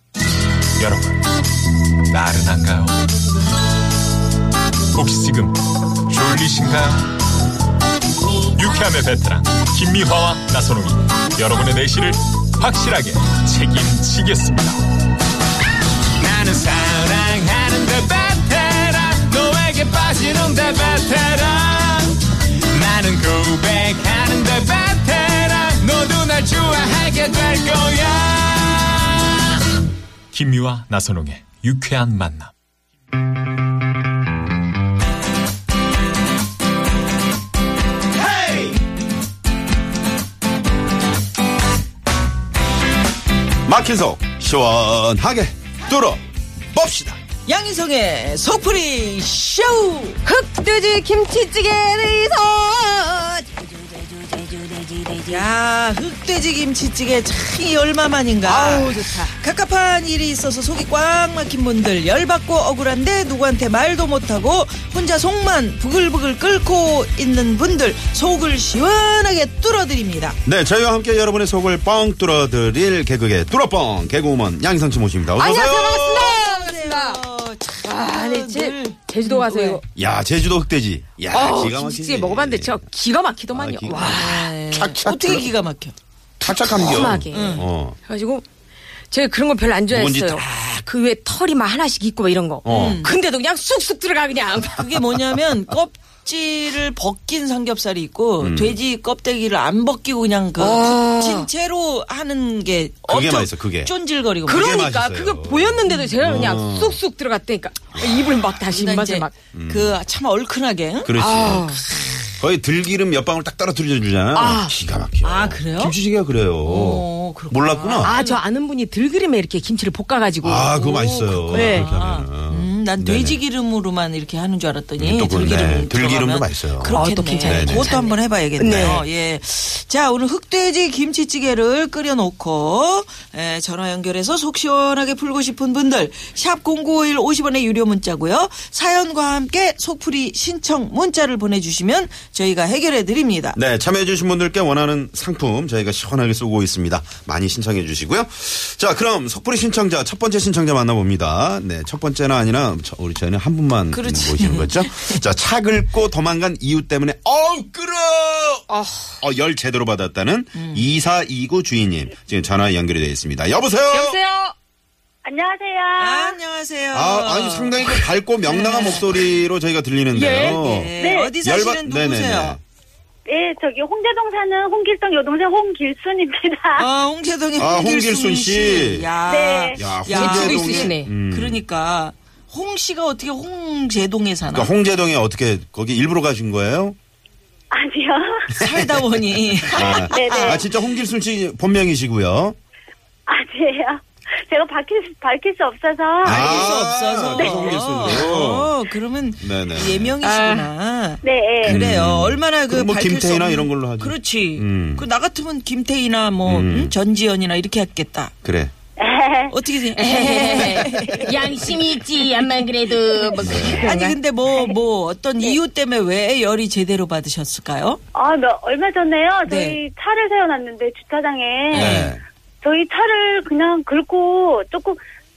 여러분, 나른한가요? 혹시 지금 졸리신가요? 유쾌함의 베테랑 김미화와 나선홍이 여러분의 내실을 확실하게 책임지겠습니다. 나는 사랑하는데 베테랑 너에게 빠지는데 베테랑 나는 고백하는데 베테랑 너도 날 좋아하게 될 거야. 김유와 나선홍의 유쾌한 만남. 막힌 속 시원하게 뚫어봅시다. 양인성의 속풀이 쇼! 흑돼지 김치찌개 리서치 야, 흑돼지 김치찌개 참이 얼마만인가. 아우, 좋다. 갑갑한 일이 있어서 속이 꽉 막힌 분들 열받고 억울한데 누구한테 말도 못하고 혼자 속만 부글부글 끓고 있는 분들 속을 시원하게 뚫어드립니다. 네, 저희와 함께 여러분의 속을 뻥 뚫어드릴 개그의 뚫어뻥 개그우먼 양희성 씨 모십니다. 어서 안녕하세요 오세요. 반갑습니다 반갑습니다 어, 참, 아니 제, 늘 제주도 가서 네. 음, 왜? 이거 야, 제주도 흑돼지. 야, 어, 기가 막히지. 김치찌개 먹어봤는데 저 기가 막히더만요 아, 기가 와 착착 어떻게 기가 막혀? 착착한 겨. 심하게. 음. 어. 그래가지고 제가 그런 거 별로 안 묵은지 좋아했어요 다. 그 위에 털이 막 하나씩 있고 막 이런 거 어. 근데도 그냥 쑥쑥 들어가 그냥 그게 뭐냐면 껍질을 벗긴 삼겹살이 있고 음. 돼지 껍데기를 안 벗기고 그냥 그 아. 붙인 채로 하는 게 그게 엄청 맛있어, 그게. 쫀질거리고 맛있어요. 어. 그러니까 그거 보였는데도 제가 그냥 쑥쑥 들어갔다니까 입을 막 다시 그러니까 입맛에 이제 막 그 참 얼큰하게 응? 그렇지. 아. 거의 들기름 몇 방울 딱 떨어뜨려 주잖아요. 기가 막혀. 아, 그래요? 김치찌개가 그래요. 오, 그렇구나. 몰랐구나. 아 저 아는 분이 들기름에 이렇게 김치를 볶아가지고 아, 그거 맛있어요. 그렇구나. 네. 그렇게 하면. 음, 난 네네. 돼지 기름으로만 이렇게 하는 줄 알았더니 음, 또 그건, 들기름 네, 들기름도 들어가면 맛있어요. 그렇겠네. 아, 또 괜찮아요. 네네. 그것도 한번 해봐야겠네요. 예, 자 오늘 흑돼지 김치찌개를 끓여놓고 예, 전화 연결해서 속 시원하게 풀고 싶은 분들 샵 #0951 50원의 유료 문자고요. 사연과 함께 속풀이 신청 문자를 보내주시면 저희가 해결해 드립니다. 네, 참여해주신 분들께 원하는 상품 저희가 시원하게 쏘고 있습니다. 많이 신청해주시고요. 자, 그럼 속풀이 신청자 첫 번째 신청자 만나봅니다. 네, 첫 번째나 아니나 저- 우리 저희는 한 분만 그렇지. 모시는 거죠. 자, 차 긁고 도망간 이유 때문에 어우 끓어 어, 아. 열 제대로 받았다는 2429 주인님 지금 전화 연결이 되어 있습니다. 여보세요. 여보세요 안녕하세요. 아? 안녕하세요. 아, 아니 상당히 그 밝고 명랑한 목소리로 저희가 들리는데요. 네. 예, 네. 어디 사시는 네네네. 누구세요? 네, 저기 홍대동 사는 홍길동 여동생 홍길순입니다. 아, 홍길동의 아, 홍길순 씨. 야. 네. 야, 야. 재주도 홍제동에- 있으시네. 음. 그러니까 홍 씨가 어떻게 홍제동에 사나? 그러니까 홍제동에 어떻게 거기 일부러 가신 거예요? 아니요. 살다 보니 아, 네네. 아, 진짜 홍길순 씨 본명이시고요. 아니에요. 제가 밝힐, 수- 밝힐 수 없어서. 아. 알수 없어서. 네. 홍길순으로. 어, 그러면 네네. 아. 예명이시구나. 네, 예. 그래요. 얼마나 그 그럼 뭐 밝힐 수 김태희나 없는- 이런 걸로 하지. 그렇지. 음. 그 나 같으면 김태희나 뭐 음. 음? 전지현이나 이렇게 했겠다. 그래. 어떻게 생 네. 양심이 있지 암만 그래도 뭐 네. 네. 아니 근데 뭐 뭐 어떤 이유 때문에 왜 열이 제대로 받으셨을까요? 아, 몇- 얼마 전에요. 저희 네. 차를 세워놨는데 주차장에. 네. 저희 차를 그냥 긁고 조금